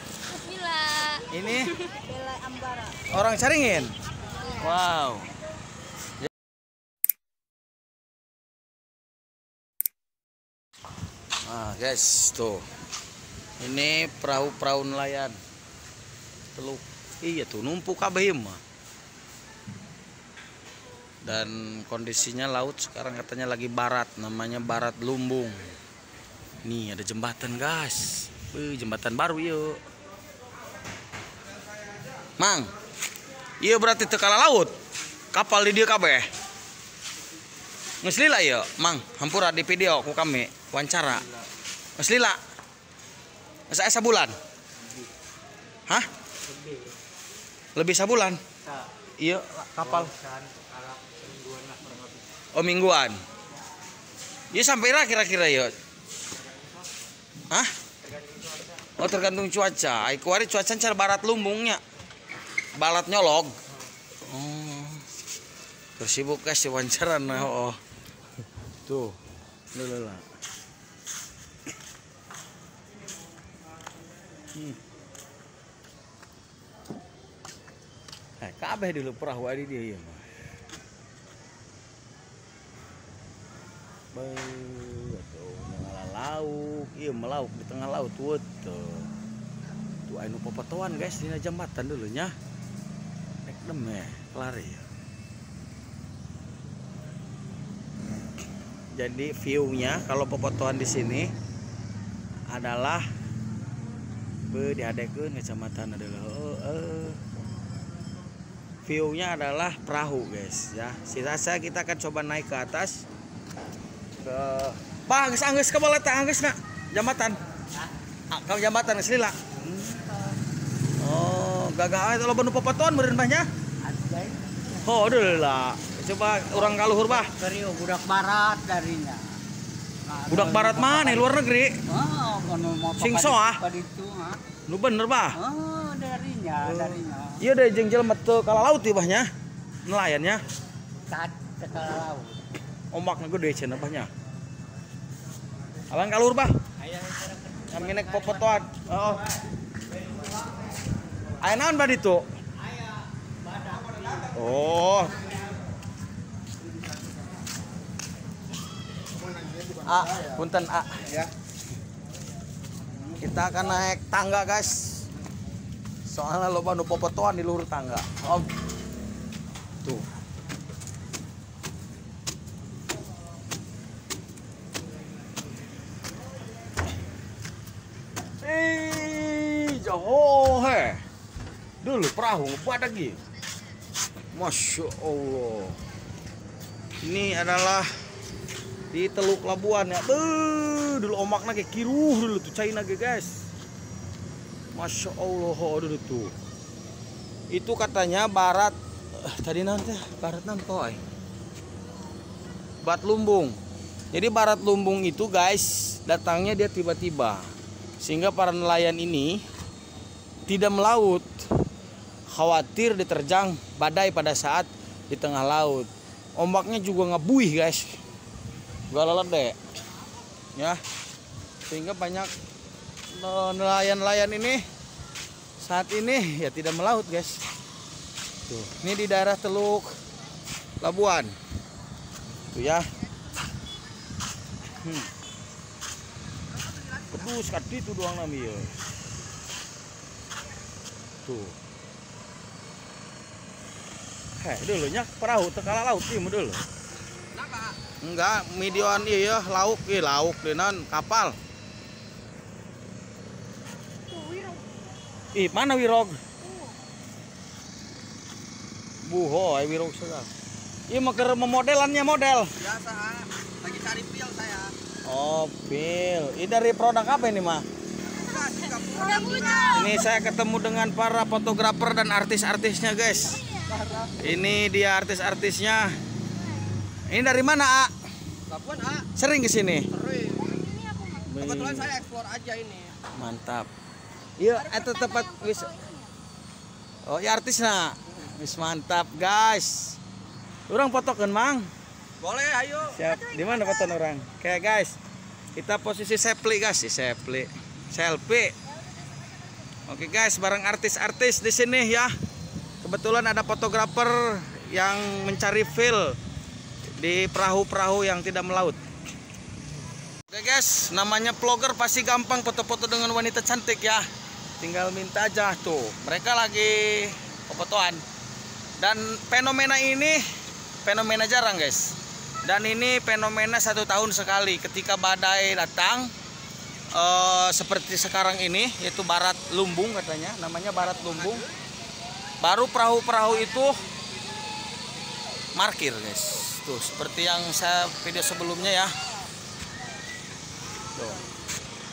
Mila. Ini Bella Ambara. orang Saringin. Wow. Ah, guys, tuh. Ini perahu-perahu nelayan. Teluk. Iya tuh, numpuk kabeh mah. Dan kondisinya laut sekarang katanya lagi barat, namanya Barat Lumbung. Nih ada jembatan, guys. Wih, jembatan baru yuk. Mang. Iya berarti tekala laut. Kapal di dia kabeh. Geus lila ieu, Mang. Hampura di video ku kami wawancara. Geus lila. Geus aya sabulan. Hah? Lebih sabulan? Iya, kapal. Oh, mingguan. Iya sampai ra kira-kira ya. Hah? Oh tergantung cuaca. Ai kuari cuaca cara barat lumbungnya. Balat nyolog. Oh. Terus sibuk si wawancara nah oh. Tuh. Dulu lah. Hmm. Eh, kabeh dulu perahu adi dia ya. Lauk, iya melauk di tengah laut tuh. Tuh anu popotoan guys di jembatan dulu nya. Nek dem ya, kelar ya. Jadi view-nya kalau popotoan di sini adalah be diadekeun kecamatan adalah oh, view-nya adalah perahu guys ya. Sisa saya kita akan coba naik ke atas ke Bah, geus anggeus ke bala teh anggeus na jambatan. Ah, ka jambatan geus lila. Oh, gagah itu lo nu popoton meureun banyak. Oh, udah lah. Coba orang kaluhur bah. Kerio budak barat darinya. Budak barat mana? Luar negeri. Oh, kono mau Sing? Pada itu, ha? Nu bener bah. Oh, darinya, darinya. Iya deh jeung jelema teu kala laut ieu bahnya. Nelayannya. Kat tekal laut. Ombakna gede cenah bahnya. Abang kaluhur bah. Kami naik popotoan. Oh. Aya naon bah ditu? Oh. A, punten A. Ya. Kita akan naik tangga, guys. Soalnya loba nu popotoan di luhur tangga. Om. Tuh. Eh, jauh he. Dulu perahu ngebuat lagi. Masya Allah. Ini adalah di Teluk Labuan ya. Beuh, dulu omaknya kayak kiruh dulu tuh China guys. Masya Allah oh, dulu tuh. Itu katanya barat eh, tadi nanti barat nanti Barat Lumbung. Jadi barat Lumbung itu guys datangnya dia tiba-tiba sehingga para nelayan ini tidak melaut. Khawatir diterjang badai pada saat di tengah laut. Ombaknya juga ngebuih guys. Galalede ya. Sehingga banyak nelayan-nelayan ini saat ini ya tidak melaut guys. Tuh. Ini di daerah Teluk Labuan. Tuh ya. Hmm. pedus kati itu doang nami ya tuh heh dulu nya perahu tekala laut ieu dulu Enggak, medion iya lauk iya lauk denan kapal. Ih, mana wirog? Buho, ay wirog sudah. Iya keur memodelannya model. Biasa, lagi cari pil saya. Oh, pil. Ini dari produk apa ini, mah? Bukan, juga Udah bujang. Ini saya ketemu dengan para fotografer dan artis-artisnya, guys. Ini dia artis-artisnya. Ini dari mana, A? Labuan. Sering ke sini? Sering. Kebetulan saya ekspor aja ini. Mantap. Iya, itu tempat wis. Oh, ya artis nah. Wis mantap, guys. Orang fotokeun, Mang. Boleh, ayo. Siap. Di mana foto orang? Kayak guys. Kita posisi sepli guys, sepli. Selfie. Oke guys, bareng artis-artis di sini ya. Kebetulan ada fotografer yang mencari feel di perahu-perahu yang tidak melaut. Oke guys, namanya vlogger pasti gampang foto-foto dengan wanita cantik ya. Tinggal minta aja tuh. Mereka lagi fotoan. Dan fenomena ini fenomena jarang guys. Dan ini fenomena satu tahun sekali ketika badai datang eh, seperti sekarang ini yaitu Barat Lumbung katanya, namanya Barat Lumbung. Baru perahu-perahu itu markir guys. Tuh seperti yang saya video sebelumnya ya. Tuh.